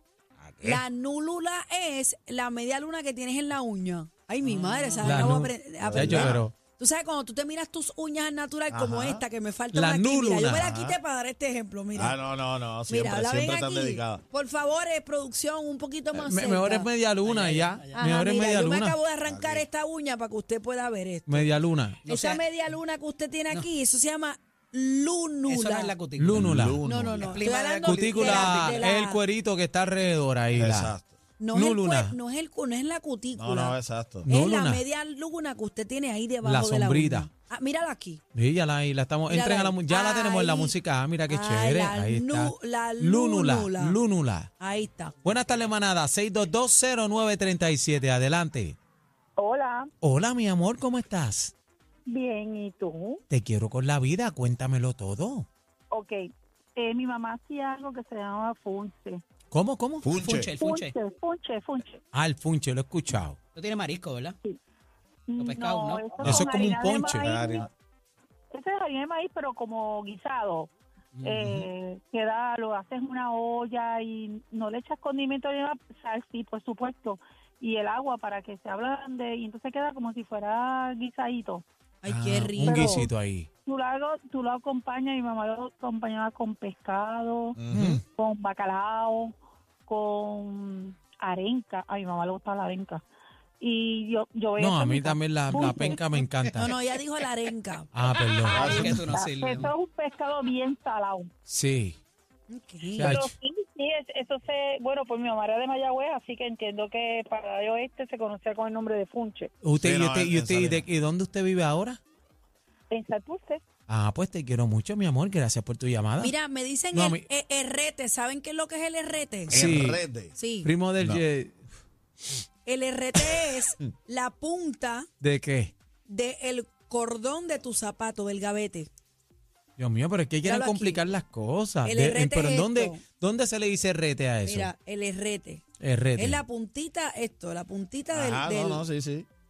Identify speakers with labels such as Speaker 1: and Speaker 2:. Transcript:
Speaker 1: La nulula es la media luna que tienes en la uña. Ay, mi madre, ¿sabes?
Speaker 2: La
Speaker 1: Ah, No voy a
Speaker 2: nu-
Speaker 1: apre- a
Speaker 2: Chacho,
Speaker 1: aprender.
Speaker 2: pero-
Speaker 1: Tú sabes, cuando tú te miras tus uñas al natural como
Speaker 3: Ajá.
Speaker 1: esta, que me falta
Speaker 2: La
Speaker 1: una aquí. Mira, yo me la
Speaker 2: nulula.
Speaker 1: quité para dar este ejemplo, mira.
Speaker 3: Ah, no, no, no. Siempre,
Speaker 1: mira, la ven
Speaker 3: siempre están
Speaker 1: aquí.
Speaker 3: dedicadas.
Speaker 1: Por favor, eh, producción, un poquito más
Speaker 2: Me-
Speaker 1: cerca.
Speaker 2: mejor es media luna ya.
Speaker 1: Ajá,
Speaker 2: Mejor es
Speaker 1: mira,
Speaker 2: media
Speaker 1: yo me
Speaker 2: luna.
Speaker 1: acabo de arrancar esta uña para que usted pueda ver esto.
Speaker 2: Media luna.
Speaker 4: No
Speaker 1: Esa
Speaker 4: sea-
Speaker 1: media luna que usted tiene aquí, eso se llama lunula.
Speaker 4: Eso no es la cutícula.
Speaker 2: Lúnula.
Speaker 3: Lúnula.
Speaker 1: No, no, no. Estoy
Speaker 4: Prima de la
Speaker 1: hablando de la-
Speaker 2: Cutícula
Speaker 1: de la-
Speaker 2: el cuerito que está alrededor ahí. la-
Speaker 3: Exacto.
Speaker 1: No, es el
Speaker 2: Luluna.
Speaker 1: cuer- no, es el, cu- no es la
Speaker 3: No,
Speaker 1: cutícula.
Speaker 3: no, exacto.
Speaker 2: No,
Speaker 1: es la
Speaker 2: Luna.
Speaker 1: media luna que usted tiene ahí debajo
Speaker 2: La
Speaker 1: de la
Speaker 2: sombrita.
Speaker 1: uña. Ah, mírala aquí.
Speaker 2: Sí, ya la, y la estamos.
Speaker 1: Mírala
Speaker 2: entren a la,
Speaker 1: ahí.
Speaker 2: mu- ya la tenemos en la
Speaker 1: Ahí.
Speaker 2: música. Ah, mira qué
Speaker 1: Ah,
Speaker 2: chévere.
Speaker 1: la
Speaker 2: Ahí está.
Speaker 1: nu- la
Speaker 2: Lúnula.
Speaker 1: lúnula.
Speaker 2: Lúnula.
Speaker 1: Ahí está.
Speaker 2: Buenas tardes, manada. 6220937. Adelante.
Speaker 5: Hola,
Speaker 2: Hola, mi amor, ¿cómo estás?
Speaker 5: bien, ¿y tú?
Speaker 2: Te quiero con la vida. Cuéntamelo todo.
Speaker 5: Ok, eh, mi mamá hacía algo que se llamaba funche.
Speaker 2: ¿Cómo, cómo?
Speaker 4: Funche, el funche.
Speaker 5: Funche, funche, funche.
Speaker 2: Ah, el funche, lo he escuchado.
Speaker 4: No tiene marisco, ¿verdad? pescados, ¿no?
Speaker 5: Mm, Eso,
Speaker 2: Eso es
Speaker 5: con
Speaker 2: como un
Speaker 5: harina de
Speaker 2: ponche.
Speaker 5: maíz.
Speaker 3: Harina.
Speaker 5: Ese es harina de maíz, pero como guisado. eh, que da, lo haces en una olla y no le echas condimento ni nada, sal, sí, por supuesto, y el agua para que se ablande, y entonces queda como si fuera guisadito.
Speaker 1: Ay,
Speaker 2: Ah,
Speaker 1: qué rico.
Speaker 2: Un guisito ahí.
Speaker 5: Tú lo, hago- tú lo acompañas, mi mamá lo acompañaba con pescado,
Speaker 3: Ujú.
Speaker 5: con bacalao, con arenca. A mi mamá le gustaba la arenca. Y yo, yo
Speaker 2: No,
Speaker 5: eso
Speaker 2: a
Speaker 5: en mi
Speaker 2: mí
Speaker 5: casa.
Speaker 2: también la, la
Speaker 5: Funche.
Speaker 2: penca me encanta.
Speaker 1: No, no, ella dijo la arenca.
Speaker 2: Ah,
Speaker 4: Es
Speaker 2: perdón.
Speaker 4: que tú no
Speaker 5: Eso
Speaker 4: sirves.
Speaker 5: es un pescado bien salado.
Speaker 2: Sí.
Speaker 1: Ok.
Speaker 2: Ya,
Speaker 5: Pero sí, sí, es- eso se, bueno, pues mi mamá era de Mayagüez, así que entiendo que para el oeste se conocía con el nombre de Funche.
Speaker 2: Usted,
Speaker 3: Sí,
Speaker 2: y
Speaker 3: no,
Speaker 2: usted- y
Speaker 3: en
Speaker 2: usted- y de-
Speaker 3: Salinas.
Speaker 2: ¿y dónde usted vive ahora?
Speaker 5: En Santurce,
Speaker 2: Ah, pues te quiero mucho, mi amor. Gracias por tu llamada.
Speaker 1: Mira, me dicen
Speaker 2: No, Eh, a
Speaker 1: el,
Speaker 2: mí-
Speaker 1: e- errete. ¿Saben qué es lo que es el errete?
Speaker 2: Sí.
Speaker 3: En redes.
Speaker 1: Sí.
Speaker 2: Primo del...
Speaker 3: No.
Speaker 2: ye-
Speaker 1: El errete es la punta
Speaker 2: ¿De qué?
Speaker 1: del cordón de tu zapato, del gavete.
Speaker 2: Dios mío, pero es que quieren
Speaker 1: Míralo aquí.
Speaker 2: complicar las cosas.
Speaker 1: El
Speaker 2: De-
Speaker 1: errete
Speaker 2: pero
Speaker 1: es
Speaker 2: ¿en dónde,
Speaker 1: esto.
Speaker 2: dónde se le dice rete a eso?
Speaker 1: Mira, el errete.
Speaker 2: Errete.
Speaker 1: Es la puntita, esto, la puntita del.
Speaker 3: Ajá,
Speaker 1: del-
Speaker 3: no, no, sí, sí.